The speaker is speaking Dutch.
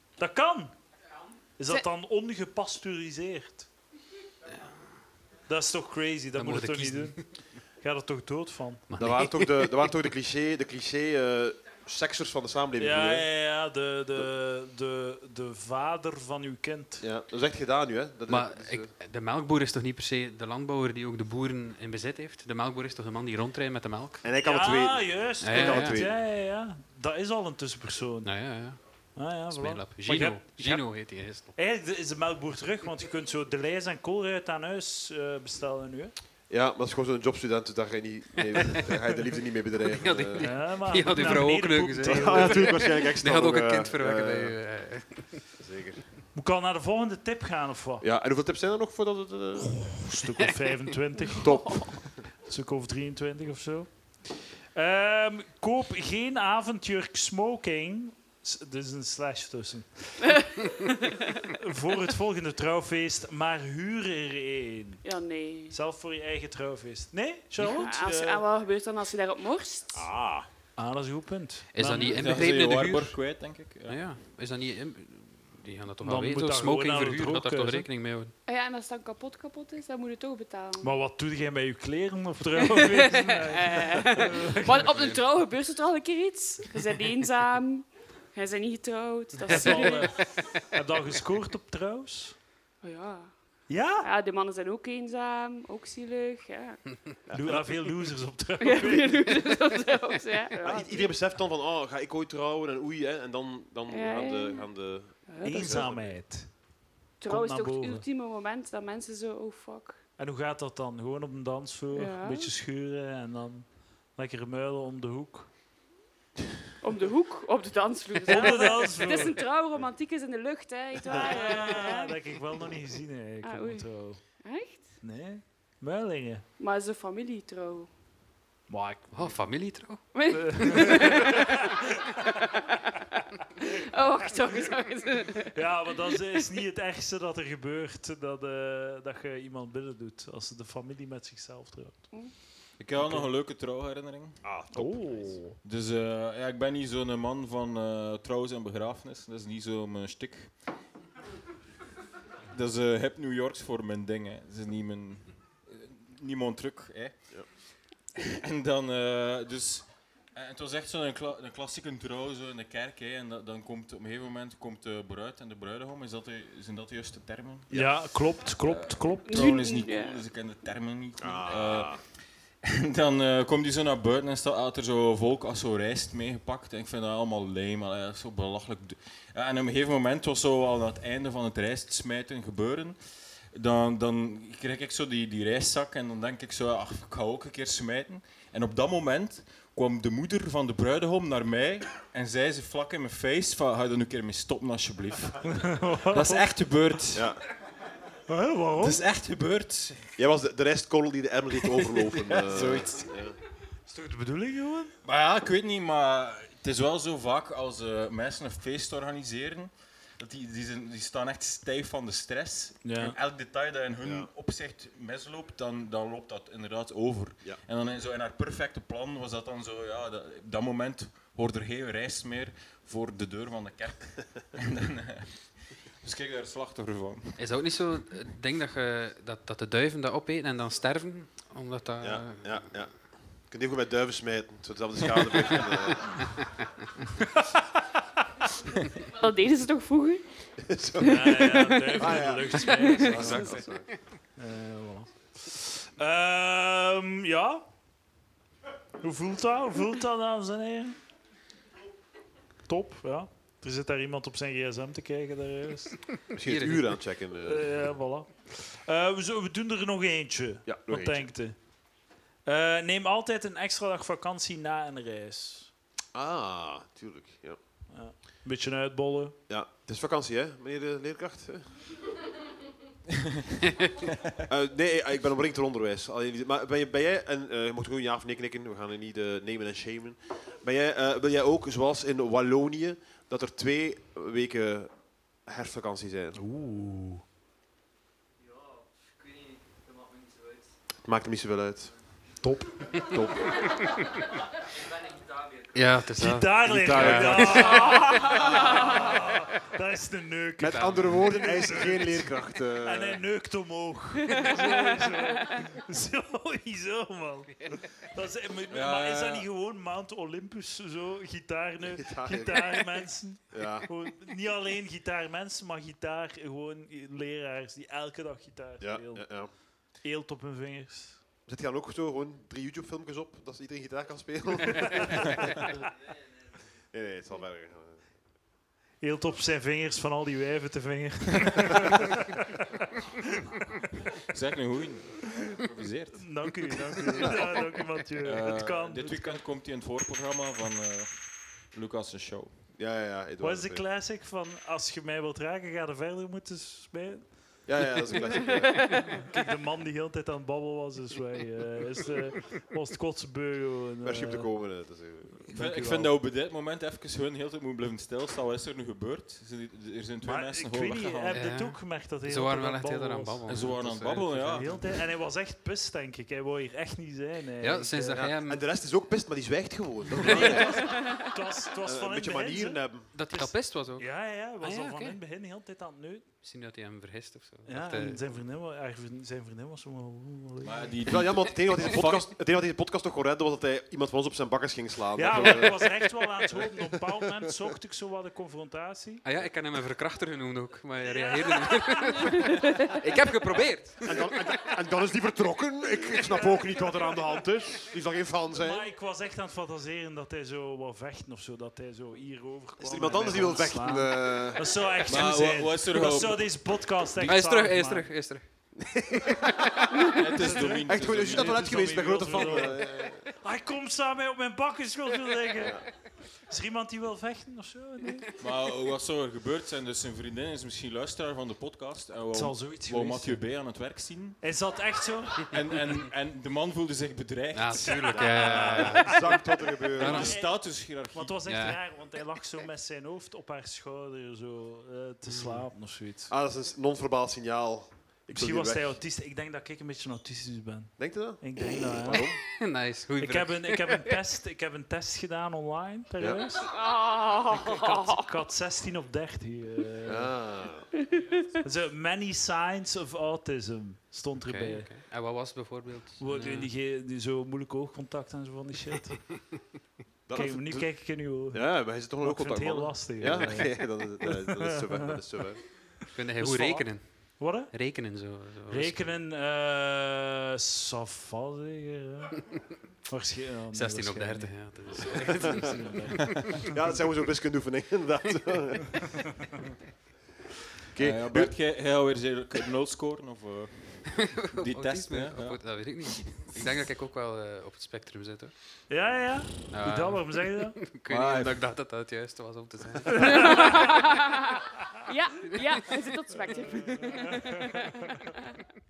Dat kan. Is dat dan ongepasteuriseerd? Dat is toch crazy, dat Dan moet je moet toch je niet doen? Ga er toch dood van? dat, waren toch de, dat waren toch de cliché, de cliché eh, seksers van de samenleving. Ja, vroeger, hè? ja, ja de, de, de, de vader van uw kind. Ja, dat is echt gedaan nu, hè. Dat, dat is, Maar eh, ik- de melkboer is toch niet per se de landbouwer die ook de boeren in bezit heeft? De melkboer is toch de man die rondrijdt met de melk? En hij kan ja, het weten. juist. Hij kan het ja, weten. ja, ja, ja. Dat is al een tussenpersoon. Nou ja, ja. Ah, ja, voilà. Smeerlap. Maar je Gino. hebt- je hebt- Gino heet die gisteren. Eigenlijk is de melkboer terug, want je kunt zo de lijst en koolruit aan huis eh, bestellen nu. Hè. Ja, maar dat is gewoon zo'n jobstudent, dus daar ga je, niet mee, daar ga je de liefde niet mee bedrijven. Ja, die- Eh, Ja, maar Die had die vrouw ook leuk gezegd. gezegd. Ah, ja, natuurlijk, waarschijnlijk extra. Die gaat ook nog, een eh, kind verwekken ja, bij ja, je. eh. Zeker. Moet ik al naar de volgende tip gaan of wat? Ja, en hoeveel tips zijn er nog voordat het... eh, Een stuk of 25. top. Een stuk of 23 of zo. Ehm, koop geen avondjurk smoking. S- Er is een slash tussen. voor het volgende trouwfeest, maar huur er één. Ja, nee. Zelf voor je eigen trouwfeest. Nee, Charlotte? Ja, als, Eh, en wat gebeurt dan als je daarop morst? ah. ah, dat is een goed punt. Is dat Maar- niet Ah Dan zijn inbegrepen ze in je de huur? waarborg kwijt, denk ik. Ja. Nou ja, is dat niet in- die gaan dat toch Dan wel weten. moet Of dat gewoon smoking aan het verhuur, dat daar toch rookhuis, hè? rekening mee houden. Ah ja, en als het dan kapot kapot is, dan moet je het toch betalen. Maar wat doe jij met je kleren of trouwens? Eh, maar op een trouw gebeurt er toch al een keer iets? Je bent eenzaam, je bent niet getrouwd, dat is serieus. eh, Heb je al gescoord op trouwens? Oh ja. Ja? ja, de mannen zijn ook eenzaam, ook zielig. Ja. Doe daar veel losers op trouwens. Ja, zelfs, ja. Maar Ja. i- iedereen beseft dan van, oh, ga ik ooit trouwen en oei, hè, en dan, dan Ja, gaan, ja. de, gaan de... Ja, dat- Eenzaamheid. Trouw is naar toch het boven. ultieme moment dat mensen zo, oh fuck. En hoe gaat dat dan? Gewoon op een dansvloer, Ja. een beetje schuren en dan lekker muilen om de hoek. Om de hoek, op de dansvloer. Om de Het is een dansvloer. trouw, romantiek is in de lucht, hè. Echt waar, Ah, eh. dat heb ik wel nog niet gezien eigenlijk. Ah, op oei. een trouw. Echt? Nee? Muilingen. Maar het is een familietrouw. Maar ik... Oh, familie trouw. Nee. oh, wacht, sorry, sorry. Ja, maar dat is- is niet het ergste dat er gebeurt, dat, eh, dat je iemand binnen doet, als de familie met zichzelf trouwt. Ik heb wel nog een leuke trouwherinnering. Ah, top. Oh. Dus eh, ja, ik ben niet zo'n man van eh trouwens en begrafenis. Dat is niet zo mijn stik. Dat is eh, hip New Yorks voor mijn ding. Hè. Dat is niet mijn, eh, niet mijn truc. Hè. en dan, eh, dus. En het was echt zo'n kla een klassieke trouw zo in de kerk. Hè. En dat- dan komt op een gegeven moment komt de bruid en de bruidegom. Is dat de, zijn dat de juiste termen? Ja, klopt, klopt, klopt. Trouwen is niet Ja. cool, dus ik ken de termen niet. Ah. Eh, en dan eh, komt hij zo naar buiten en staat had er zo volk als zo rijst meegepakt. En ik vind dat allemaal lame, allee, dat is zo belachelijk. Ja, en op een gegeven moment was zo al aan het einde van het rijst smijten gebeuren. Dan, dan kreeg ik zo die, die rijstzak en dan denk ik zo, ach, ik ga ook een keer smijten. En op dat moment kwam de moeder van de bruidegom naar mij en zei ze vlak in mijn face van, ga je er nu een keer mee stoppen alsjeblieft. dat is echt gebeurd. Ja. Hè, waarom? Dat is echt gebeurd. Jij was de, de restkorrel die de emmer liet overlopen. eh. zoiets. Ja. is toch de bedoeling gewoon? Maar ja, ik weet niet, maar het is wel zo vaak als eh, mensen een feest organiseren, dat die, die, zijn, die staan echt stijf van de stress. Ja. En elk detail dat in hun Ja. opzicht misloopt, dan, dan loopt dat inderdaad over. Ja. En dan in, zo in haar perfecte plan was dat dan zo, ja, dat, op dat moment hoort er geen rijst meer voor de deur van de kerk. en dan, eh, dus kijk daar slachtoffer van. Is dat ook niet zo het ding dat, je, dat, dat de duiven dat opeten en dan sterven? Omdat dat... Ja, ja, ja. Je kunt even met duiven smijten, zodat zelf de schade weg. eh, Dat deden ze toch vroeger? zo. Ja, Ah, ja, duiven in de lucht smijten. Exact, exact. Eh, voilà. Ehm, ja. Hoe voelt dat? Hoe voelt dat, dames en heren? Top, ja. Er zit daar iemand op zijn gsm te kijken daar juist. Misschien het uur aan het checken. eh. Eh, ja, voilà. Eh, we, zo- we doen er nog eentje. Ja, nog Wat eentje. denkt u? Eh, neem altijd een extra dag vakantie na een reis. Ah, tuurlijk. Ja. Een beetje uitbollen. ja, het is vakantie, hè, meneer de leerkracht? hè? Eh, nee, eh, ik ben omringd door onderwijs. Alleen, maar ben, je, ben jij, en eh, je mag gewoon ja of nee knikken, we gaan er niet eh, nemen en shamen. Ben jij, eh, wil jij ook, zoals in Wallonië, dat er twee weken herfstvakantie zijn? Oeh. Het maakt hem niet zoveel uit. Top. Top. Ja, het is dat. Daar ligt het. Gitaar, Ah, Dat is de neuk. Met andere woorden, hij is geen leerkracht. eh. En hij neukt omhoog. Sowieso. Sowieso, man. Dat is, maar, Ja, maar is ja, dat ja. niet gewoon Maand Olympus? Zo, gitaarne, Gitaar. gitaarmensen. Ja. Gewoon, niet alleen gitaarmensen, maar gitaar, gewoon leraars die elke dag gitaar Ja, spelen. ja, ja. Eelt op hun vingers. Zet je dan ook zo gewoon drie YouTube-filmpjes op, dat iedereen gitaar kan spelen? nee, nee, het zal verder gaan. Eelt op zijn vingers van al die wijven te vinger. Zeg nu hoe improviseert. Dank u, dank u. Ja, dank u, Mathieu. Eh, het kan. Dit weekend komt hij in het voorprogramma van eh, Lucas' show. Ja, ja, ja. Eduard, Wat is de eh, classic van als je mij wilt raken, ga er verder moeten spelen? Ja, ja, dat is een klassieker. ja. Kijk, de man die de hele tijd aan het babbelen was, is wij. eh, is, eh, was het kotsbeu. Waar is je op te komen? hè? Dat is, eh, Ik vind, ik vind dat we bij dit moment even gewoon heel de tijd moeten blijven stilstaan. Wat is er nu gebeurd? Er zijn, er zijn twee Maar mensen ik gewoon weet niet, weggegaan. heb je het Ja. ook gemerkt dat hij Ze heel waren de wel tijd echt heel erg aan het babbelen. En ze waren aan het Dat is, eh, babbelen, ja. De hele tijd- En hij was echt pist, denk ik. Hij wou hier echt niet zijn. Hij, Ja, sinds dat eh, jij hem- En de rest is ook pist, maar die zwijgt gewoon. Dat is Nee, belangrijk. het was, het was, het was Eh, van in het een beetje begin, manieren zo. hebben. Dat hij tapist was ook. Ja, ja, hij was Ah, ja, al van oké. in het begin de hele tijd aan het neuten. Misschien dat hij hem vergist of zo. eh, Ja, Of hij- en zijn vriendin, wa- haar vriendin- zijn vriendin was zo van... Maar die, Het is wel jammer, want het enige wat deze podcast, het enige wat deze podcast toch kon redden was dat hij iemand van ons op zijn bakkers ging slaan. Ja, Ah, Dat eh. maar we- ik was er echt wel aan het hopen. Op een bepaald moment zocht ik zo wat een confrontatie. Ah ja, ik kan hem een verkrachter genoemd ook, maar hij reageerde niet. ik heb geprobeerd. en, dan, en, dan- en dan is die vertrokken. Ik, ik snap ook niet wat er aan de hand is. Die zal geen fan zijn. Maar ik was echt aan het fantaseren dat hij zo wil vechten of zo. Dat hij zo hierover kwam. Is er en iemand anders mij die wil kon vechten? slaan. eh? Dat zou echt Maar goed zijn. wa- wat is er dat op- zou deze podcast echt Hij is terug, zalig hij is maken. terug, hij is terug. het is Domien. het Echt gewoon, is je Domien. ziet dat wel uit geweest, ik ben grote fan. Domien. eh. Hij komt samen op mijn bakken, wil ik zeggen. Is er iemand die wil vechten of zo? Nee? Maar wat zou er gebeurd zijn? Dus zijn vriendin is misschien luisteraar van de podcast. En wou, zoiets wou Mathieu B. aan het werk zien. Is dat echt zo? En, en, en de man voelde zich bedreigd. Ja, tuurlijk. Ja, ja, ja. Exact wat er gebeurt. Door Ja. de statushierarchie. Want het was echt Ja. raar, want hij lag zo met zijn hoofd op haar schouder zo, eh, Mm. te slapen of zoiets. Ah, dat is een non-verbaal signaal. Ik Misschien wil was hier hij weg. autist. Ik denk dat ik een beetje autistisch ben. Denkt u dat? Ik denk dat, ja. Nice, goeie Ik brug. heb, een, ik, heb een test, ik heb een test gedaan online, trouwens. Ah. Ik, had, ik had 16 op 13. eh. Ah. Zo, many signs of autism stond Oké, erbij. oké. En wat was bijvoorbeeld? Wordt eh, u die, ge- die zo moeilijk oogcontact en zo van die shit. Dat- Kijk, nu dat- kijk ik in uw ogen. Ja, maar hij zit toch Maar ook ik vind contact het heel man. lastig. Ja, eh. oké, dat is- dat is- dat is zo ver, dat is zo ver. Kun je Dus goed voilà. rekenen? Wat? hè? Rekenen zo. zo. Rekenen, eh Safa zeker. ja. Waarschijn- ja, nee, 16 op waarschijnlijk 30, ja. Dat is niet. 16 op 30. Ja, dat zijn we zo'n wiskundeoefening, inderdaad. Oké, Ja, Eh, ja, Bert, jij jij gaat weer zeker nul scoren? Of, eh, die test, autisme, hè? of Ja. wat, Dat weet ik niet. Ik denk dat ik ook wel eh, op het spectrum zit, hoor. Ah, Ja, ja, ja. Ah, Ja, Hoe dan? Waarom zeg je dat? Ik weet Maar- niet omdat ik dacht dat dat het juiste was om te zeggen. Ja, ja, hij zit op het spectrum.